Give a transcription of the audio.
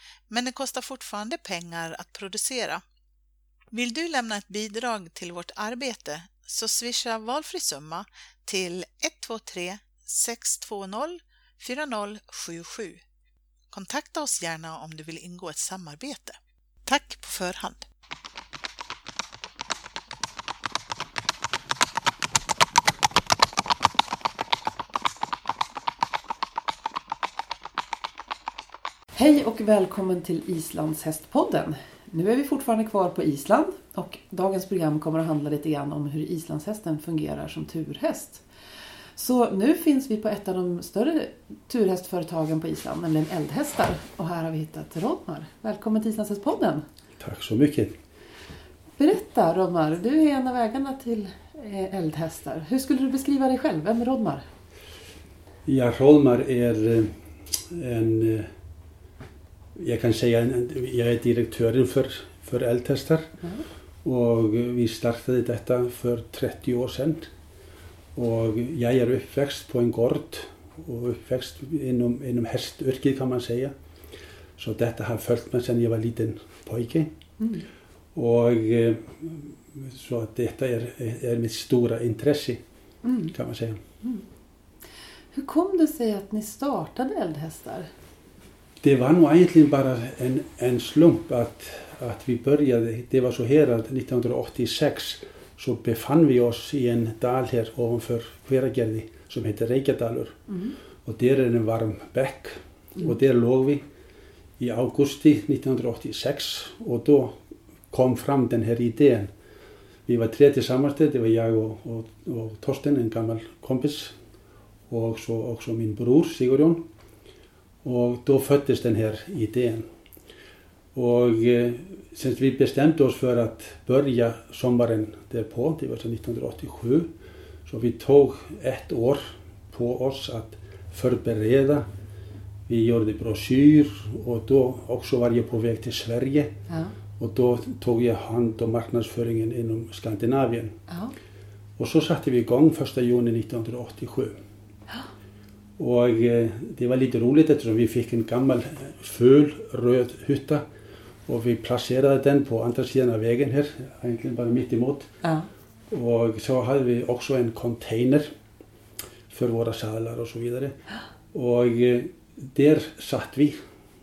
Men det kostar fortfarande pengar att producera. Vill du lämna ett bidrag till vårt arbete så swisha valfri summa till 123 620 4077. Kontakta oss gärna om du vill ingå ett samarbete. Tack på förhand! Hej och välkommen till Islands hästpodden. Nu är vi fortfarande kvar på Island och dagens program kommer att handla lite grann om hur islandshästen fungerar som turhäst. Så nu finns vi på ett av de större turhästföretagen på Island, nämligen Eldhästar. Och här har vi hittat Rodmar. Välkommen till Islandshästpodden. Tack så mycket. Berätta Rodmar, du är en av ägarna till eh, Eldhästar. Hur skulle du beskriva dig själv? Vem är Rodmar? Ja, Rodmar är eh, en... Jag kan säga en, jag är direktören för, för Eldhästar. Mm. Och vi startade detta för 30 år sedan. Och jag är uppväxt på en gård och uppväxt inom, inom hästyrket kan man säga. Så detta har följt mig sedan jag var liten pojke. Mm. Och eh, så att detta är, är mitt stora intresse mm. kan man säga. Mm. Hur kom det sig att ni startade Eldhästar? Det var nog egentligen bara en, en slump att, att vi började. Det var så här att 1986 så befann vi oss i en dal här ovanför Hveragerði som heter Reykjadalur mm. och där är en varm bäck mm. och där låg vi i augusti 1986 och då kom fram den här idén. Vi var tre tillsammans, det var jag och, och, och Torsten, en gammal kompis och så också min bror Sigurjón och då föddes den här idén. Och eh, sen vi bestämde oss för att börja sommaren därpå, det var 1987, så vi tog ett år på oss att förbereda. Vi gjorde broschyr och då också var jag på väg till Sverige ja. och då tog jag hand om marknadsföringen inom Skandinavien. Ja. Och så satte vi igång 1 juni 1987. Ja. Och eh, det var lite roligt eftersom vi fick en gammal ful röd hytta och vi placerade den på andra sidan av vägen här, egentligen bara mitt emot. Ja. Och så hade vi också en container för våra salar och så vidare. Och eh, där satt vi